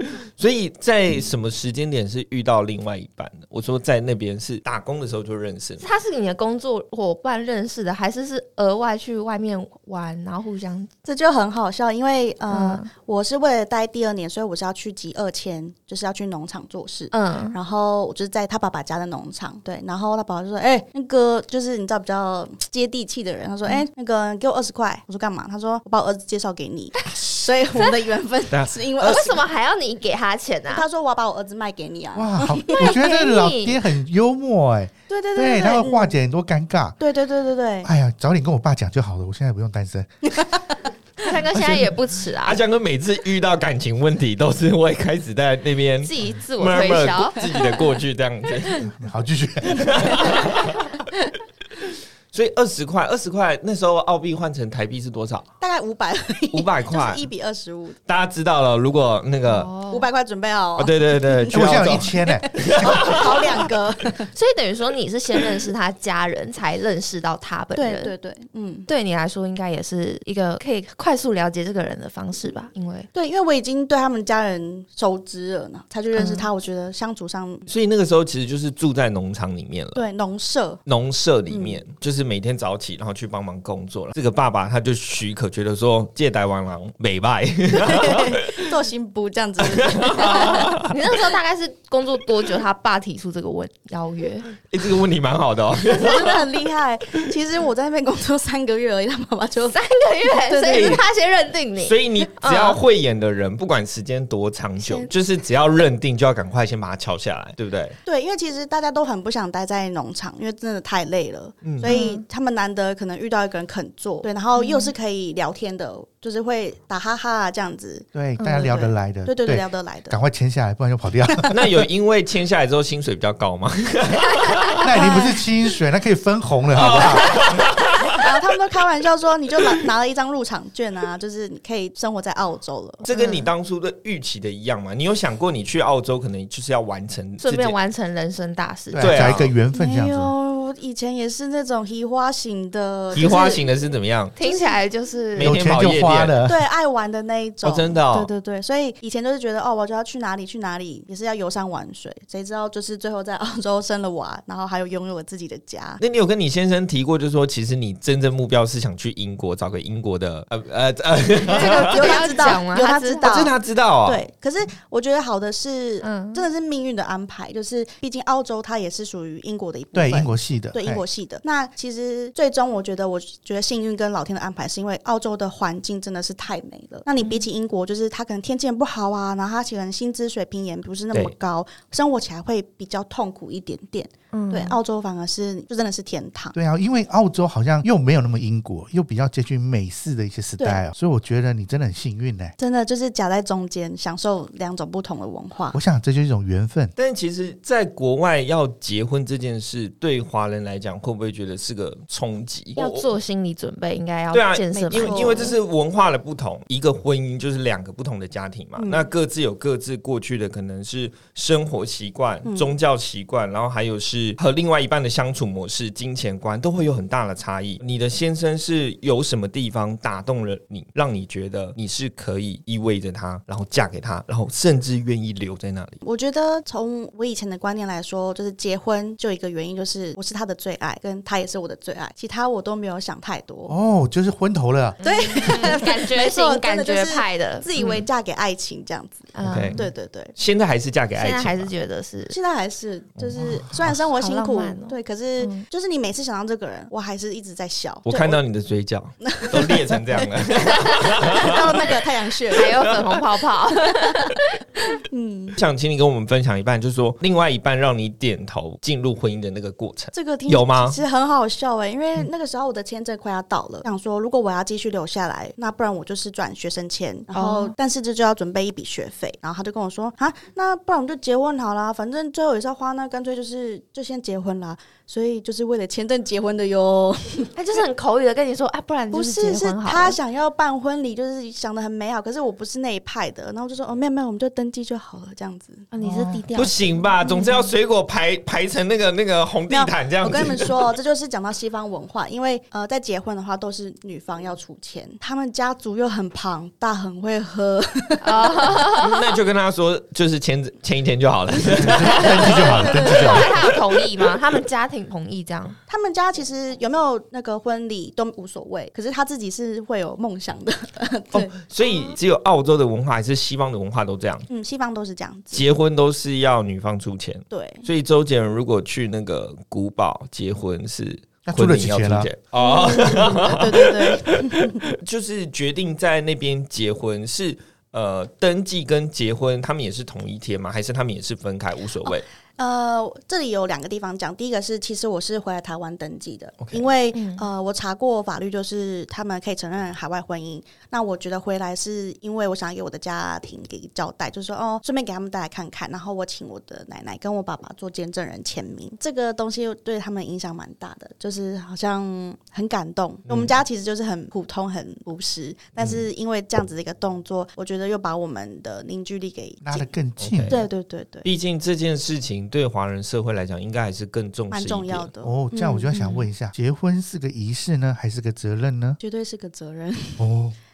所以在什么时间点是遇到另外一半的？我说在那边是打工的时候就认识吗，他是你的工作伙伴认识的，还是是额外去外面玩，然后互相这就很好笑，因为呃，嗯我是为了待第二年，所以我是要去集二签，就是要去农场做事。嗯然后我就是在他爸爸家的农场，对，然后他爸爸就说：“哎、那个就是你知道比较嗯接地气的人。”他说：“哎、那个给我二十块。”我说：“ 干嘛？”他说：“我把我儿子介绍给你。”所以我们的缘分对啊 是因为呃为什么还要你给他他钱啊？他说我要把我儿子卖给你啊，哇，好，我觉得这个老给你爹很幽默哎、对对对对，他会化解很多尴尬。对对对对对，哎呀，早点跟我爸讲就好了，我现在不用单身。他哥现在也不迟啊阿，强哥每次遇到感情问题，都是会开始在那边自己自我推 murmur 销。自己的过去这样子。 好，继续。所以二十块，二十块那时候澳币换成台币是多 少？大概五百五百就块是。一比二十五，大家知道了，如果那个五哦，百块准备好哦，哦，对对 对，去我现澳在有一洲千哎，好两个，所以等于说你是先认识他家人，才认识到他本对人。对对，嗯。对你来说，应该也是一个可以快速了解这个人的方式吧？因为对，因为我已经对他们家人熟知了呢，才去认识他。我觉得相处上，所以那个时候其实就是住在农场里面了。对农舍， 农舍里面，嗯就是每天早起，然后去帮忙工作了。这个爸爸他就许可，觉得说借台湾狼美拜， 做新不这样子，你那时候大概是工作多久，他爸提出这个问邀 约？哎，这个问题蛮好的哦。真的很厉害。其实我在那边工作三个月而已，他妈妈就三个月，对对所以是他先认定你。所以你只要慧眼的人，不管时间多长久，先就是只要认定，就要赶快先把它敲下来，对不对？对，因为其实大家都很不想待在农场，因为真的太累了，嗯嗯所以他们难得可能遇到一个人肯做，对，然后又是可以聊天的，就是会打哈哈啊这样子，对，大家聊得来的，对对对，聊得来的赶。快签下来，不然就跑掉。那有因为签下来之后薪水比较高 吗？那已经不是清水，那可以分红了，好不哦好？然后他们都开玩笑说，你就拿拿了一张入场券啊，就是你可以生活在澳洲了。这跟你当初的预期的一样吗？你有想过你去澳洲可能就是要完成这顺便件？完成人生大事，对对，啊找一个缘分这样没有，子。我以前也是那种移花型的，移花就是型的是怎么样？听起来就是没有钱就花了，对，爱玩的那一种，哦真的哦对对对，所以以前就是觉得哦，我就要去哪里去哪里，也是要游山玩水，谁知道就是最后在澳洲生了娃，然后还有拥有了自己的家。那你有跟你先生提过，就是说其实你真正目标是想去英国找个英国的呃呃呃，这个有他知不要讲道，啊有他知知这、道，他知道啊、哦。对。可是我觉得好的是，嗯真的是命运的安排，就是毕竟澳洲它也是属于英国的一部分，对英国系的，对英国哎系的。那其实最终我觉得，我觉得幸运跟老天的安排，是因为澳洲的环境真的是太美了。那你比起英国，就是它可能天气很不好啊，然后它可能薪资水平也不是那么对高，生活起来会比较痛苦一点点。嗯对，澳洲反而是就真的是天堂。对啊，因为澳洲好像又没有那么英国，又比较接近美式的一些 style，所以我觉得你真的很幸运呢。欸真的就是夹在中间，享受两种不同的文化我。想这就是一种缘分。但其实，在国外要结婚这件事，对华人来讲，会不会觉得是个冲击？要我做心理准备，应该要对啊建设因蛮多为的，因为这是文化的不同，一个婚姻就是两个不同的家庭嘛，嗯那各自有各自过去的可能是生活习惯、嗯宗教习惯，然后还有是和另外一半的相处模式、金钱观都会有很大的差异。你的先生是有什么地方打动了你，让你觉得你是可以依偎着他，然后嫁给他，然后甚至愿意留在那里？我觉得从我以前的观念来说，就是结婚就一个原因，就是我是他的最爱，跟他也是我的最爱，其他我都没有想太多。哦，就是昏头了， 嗯 感觉没错型、真感的就是觉派的，自以为嫁给爱情这样子，嗯 OK 对对对。现在还是嫁给爱现情在吧，还是觉得是现在还是就是，虽然生活辛苦好浪漫哦，对，可是嗯就是你每次想到这个人，我还是一直在笑。我对看到你的嘴 角都裂成这样了。到那个太阳 穴了，还有粉红泡泡，嗯，想请你跟我们分享一半，就是说另外一半让你点头进入婚姻的那个过程，这个听有啊吗其实很好笑哎，因嗯为那个时候我的签证快要到了，想说如果我要继续留下来，那不然我就是转学生签，然后哦但是这就要准备一笔学费，然后他就跟我说啊，那不然我们就结婚好啦，反正最后也是要花，那干脆就是就先结婚啦，所以就是为了签证结婚的哟。 他就是很口语的跟你说啊，不然就不是，结是婚好他了。想要办婚礼，就是想的很美好，可是我不是那一派的，然后就说哦，没有没有，我们就登记就好了，这样子。哦你是低调不，行吧？总是要水果排排成那个那个红地毯这样我跟你们子。说哦，这就是讲到西方文化，因为呃，在结婚的话都是女方要出钱，他们家族又很庞大，很会喝， 哦 那就跟他说，就是签签一签就 好了。登记就好了，登记就好后了。来他有同意吗？他们家庭同意这样，他们家其实有没有那个婚礼都无所谓，可是他自己是会有梦想的，哦，所以只有澳洲的文化还是西方的文化都这样，嗯，西方都是这样子，结婚都是要女方出钱。对。 所以周杰伦如果去那个古堡结婚是。他出了婚礼几要出钱啊钱哦，对对对，就是决定在那边结婚是呃登记跟结婚，他们也是同一天吗？还是他们也是分开？无所谓。呃，这里有两个地方讲，第一个是其实我是回来台湾登记的 OK 因为、嗯呃我查过法律，就是他们可以承认海外婚姻。那我觉得回来是因为我想给我的家庭给交代，就是说哦，顺便给他们带来看看，然后我请我的奶奶跟我爸爸做见证人签名，这个东西对他们影响蛮大的，就是好像很感动。嗯我们家其实就是很普通、很朴实，但是因为这样子的一个动作，我觉得又把我们的凝聚力给拉解得更近 OK 对对对对。毕竟这件事情对华人社会来讲，应该还是更重蛮视一重点要。的嗯哦。这样我就要想问一下，结婚是个仪式呢，还是个责任呢？绝对是个责任。 哦，